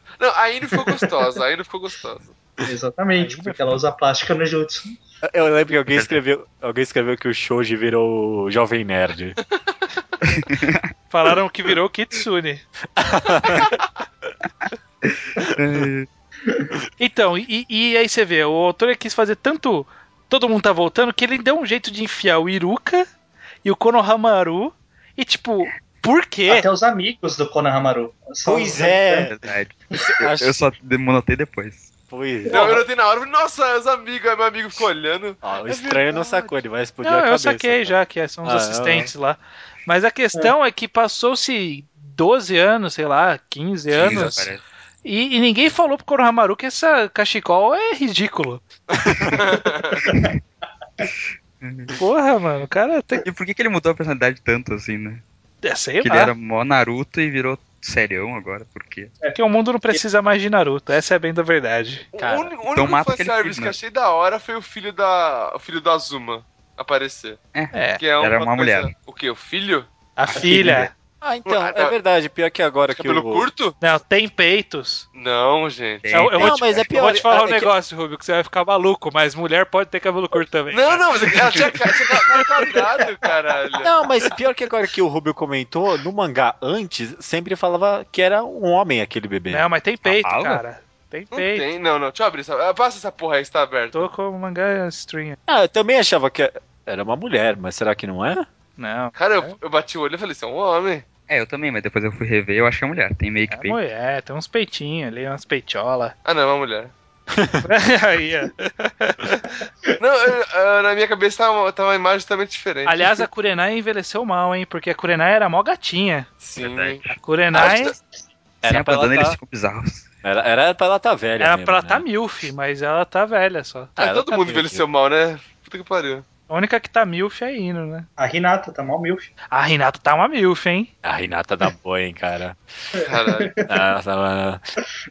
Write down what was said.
Não, a Ine ficou gostosa, a Ine ficou gostosa. Exatamente, Aí, porque ela usa plástica no jutsu. Eu lembro que alguém escreveu, alguém escreveu que o Shoji virou o Jovem Nerd. Falaram que virou Kitsune. Então, e, e aí você vê, o autor ele quis fazer tanto. Todo mundo tá voltando que ele deu um jeito de enfiar o Iruka e o Konohamaru. E tipo, por quê? Até os amigos do Konohamaru. São- Pois é. Verdade. Acho- Eu só demonotei depois. Pois é. Não, eu notei na hora, eu falei, nossa, os amigos, aí meu amigo ficou olhando. Ó, o estranho não sacou, ele vai explodir Não, a eu cabeça. saquei já que são os Ah, assistentes lá. Mas a questão é, que passou-se 12 anos, sei lá, 15 anos, Parece. e, e ninguém falou pro Konohamaru que essa cachecol é ridículo. Porra, mano, o cara tem. E por que, que ele mudou a personalidade tanto assim, né? é, Sei que lá. ele era mó Naruto e virou serião agora, por quê? Porque o mundo não precisa mais de Naruto, essa é bem da verdade. Cara, o único, o então único mata aquele fanservice filho, que né? achei da hora foi o filho da. O filho do Azuma aparecer. É. Que é Era uma coisa- mulher. O quê? O filho? A filha. Ah, então, Ah, é tá. verdade. Pior que agora que Cabelo o... curto? Não, tem peitos. Não, gente. Eu, eu Tem, vou Não, te, mas é eu pior. vou te falar um é que- negócio, Rubio, que você vai ficar maluco, mas mulher pode ter cabelo curto também. Não, não, mas ela tinha ca- tinha cara quadrado, caralho. Não, mas pior que agora que o Rubio comentou, no mangá antes, sempre falava que era um homem aquele bebê. Não, mas tem peito, fala? cara. Tem Não peito. tem, não, não. Deixa eu abrir essa. ah, Passa essa porra aí, está aberto. Tô com o mangá stream. Ah, eu também achava que era uma mulher, mas será que não é? Não. Cara, eu, eu bati o olho e falei, isso é um homem. É, eu também, mas depois eu fui rever, eu acho que é mulher. Tem meio que É peito. mulher, tem uns peitinhos ali, umas peitiolas. Ah, não, é uma mulher. Aí, ó. Não, eu- eu- na minha cabeça tá uma, tá uma imagem totalmente diferente. Aliás, é- a Kurenai envelheceu mal, hein? Porque a Kurenai era mó gatinha. Sim. A Kurenai Acho tá Sem Era pra ela abandono, eles tá... ficam bizarros. era, era pra ela tá velha. era mesmo, pra ela né? tá milf, mas ela tá velha só. Ah, Ah, ela todo tá mundo meio envelheceu mal, né? Puta que pariu. A única que tá milf é Hino, né? A Renata tá mal milf. A Renata tá uma milf, hein? A Renata da boa, hein, cara. Caralho. Nossa, mano. Ah, tá